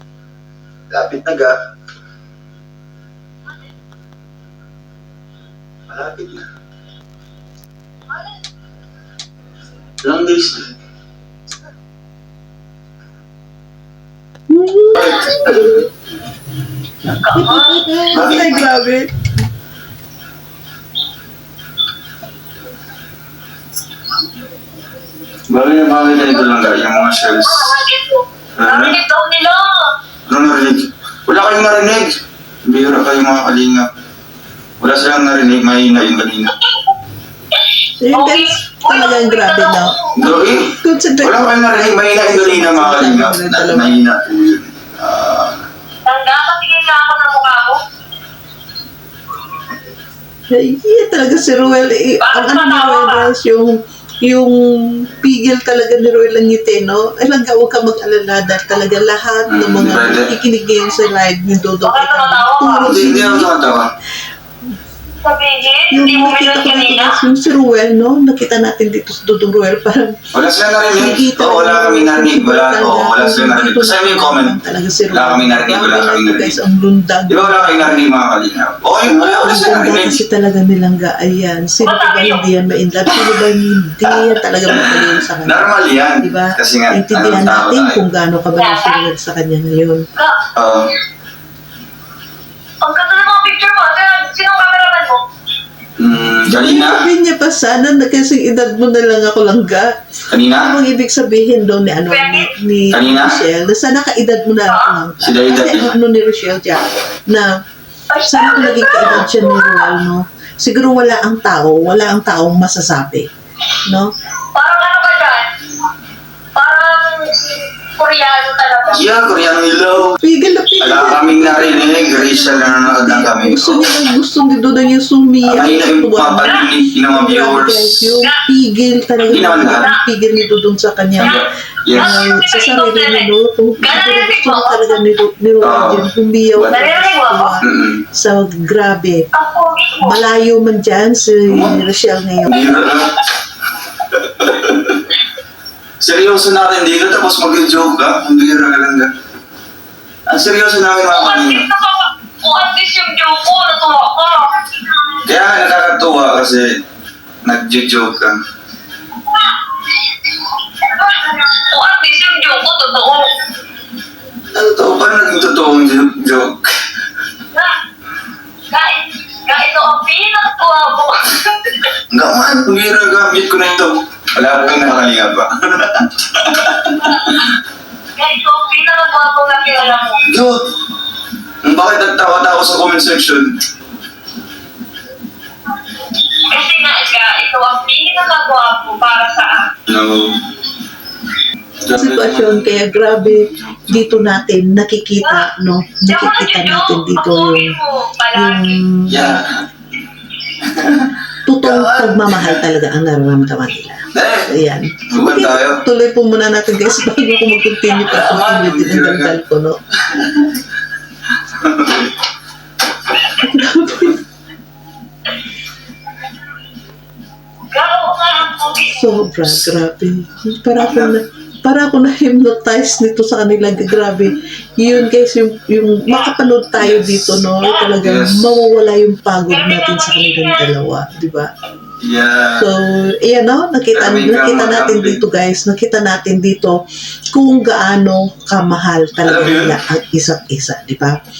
Lapit na ga. Malapit na. Ilang days na. Ay, grabe. Bagay na bagay na ito lang ga, yung mga shells. Narinig daw nila. Ano narinig? Wala kayong narinig. Bihira kayo mga kalingap. Wala silang narinig, mahina yung kanina. Ayun, guys, talagang grabe, no? Doy, Concentrate. wala kayong narinig, mahina yung kanina mga kalingap. Na- Mahina po yun. Ah, Tangga, patingin nga ako ng mukha mo. Ay, talaga si Ruel. Eh, ang ano ni Ruel, guys, yung yung pigil talaga ni Ruel ang ngiti, no? Ay, lang huwag ka mag-alala dahil talaga lahat ng Mm, mga pwede. nakikinig ngayon sa live ni Dodo Bakit kita. tumatawa ka? Puro hindi, si ako nakatawa. Sabihin, yung hindi mo nakita ko dito, kanina. yung si Ruel, no? Nakita natin dito sa Dodong Ruel, parang Wala silang narinig. nakikita Oo, wala kami narinig. Wala, oo, wala silang narinig. Dito Basta yung comment. Talaga si Ruel. Wala kami narinig, wala kami narinig. Guys, ang lundag. Di ba wala kayong narinig mga kalingap? Oo, yun, wala, wala ganda narinig. kasi talaga nilang ga, ayan. Sino pa ba hindi yan ma-inlove? Sino ba hindi yan talaga mapaliw sa kanya? Normal yan. Diba? Kasi nga, Intindihan natin tayo. kung gaano ka ba nasulat sa kanya ngayon. Ka, Oo. Mm, kanina? Sabi niya pa sana na kasing edad mo na lang ako lang ga. Kanina? Ano ang ibig sabihin daw ni ano ni, ni Kanina? Rochelle? Na sana kaedad mo na ako lang ga. Si David Kasi ano, ano ni Rochelle dyan? Na sana kung naging kaedad siya ni Roel, no? Siguro wala ang tao, wala ang taong masasabi. No? Koreano talaga. Yeah, Koreano Ilaw. Pigil na pigil. Wala kaming narinig. Rachel na nanonood lang kami. Gusto niya, gusto ni Dodo niya sumiyak. Ay, na yung Tuwa. paparinig ng mga viewers. pigil talaga. Hindi naman yung lahat. pigil ni Dudong sa kanya. Yes. Uh, sa sarili ni kung gusto na talaga ni, ako? Mm-mm. sa grabe. Malayo man dyan si Rochelle ngayon. Seryoso natin dito tapos mag-joke ka? Ang bira ka lang ka. Ang seryoso namin mga kanina. nakaka- kung at least yung joke ko, natuwa ko. Kaya nga nakakatuwa kasi nag-joke ka. Kung at least yung joke ko, totoo. Ano to? Paano naging totoong jo- joke? Na, kahit, kahit ito ang pinakatuwa mo. Nga man, bira ka. Mute ko na ito. Wala pong nakakalinga pa. kahit ito ang pinakatuwa mo na kilala mo. Joke! Bakit nagtawa-tawa sa comment section? Kasi nga, ika, ito ang pinakatuwa mo para sa akin. No. sitwasyon kaya grabe dito natin nakikita no nakikita natin dito yung yung Yeah. totoong pagmamahal talaga ang nararamdaman nila. Ayan. Tayo. Tuloy po muna natin guys bago ko mag-continue pa continue din ang daldal ko no. Sobra, grabe. Para ako na, para ako na-hypnotize nito sa kanila. Grabe. Yun guys, yung, yung makapanood tayo dito, no? Talagang Yes. mawawala yung pagod natin sa kanilang dalawa. Di ba? Yeah. So, ayan no, nakita, nakita natin dito guys, nakita natin dito kung gaano kamahal talaga nila ang isa't isa, di ba?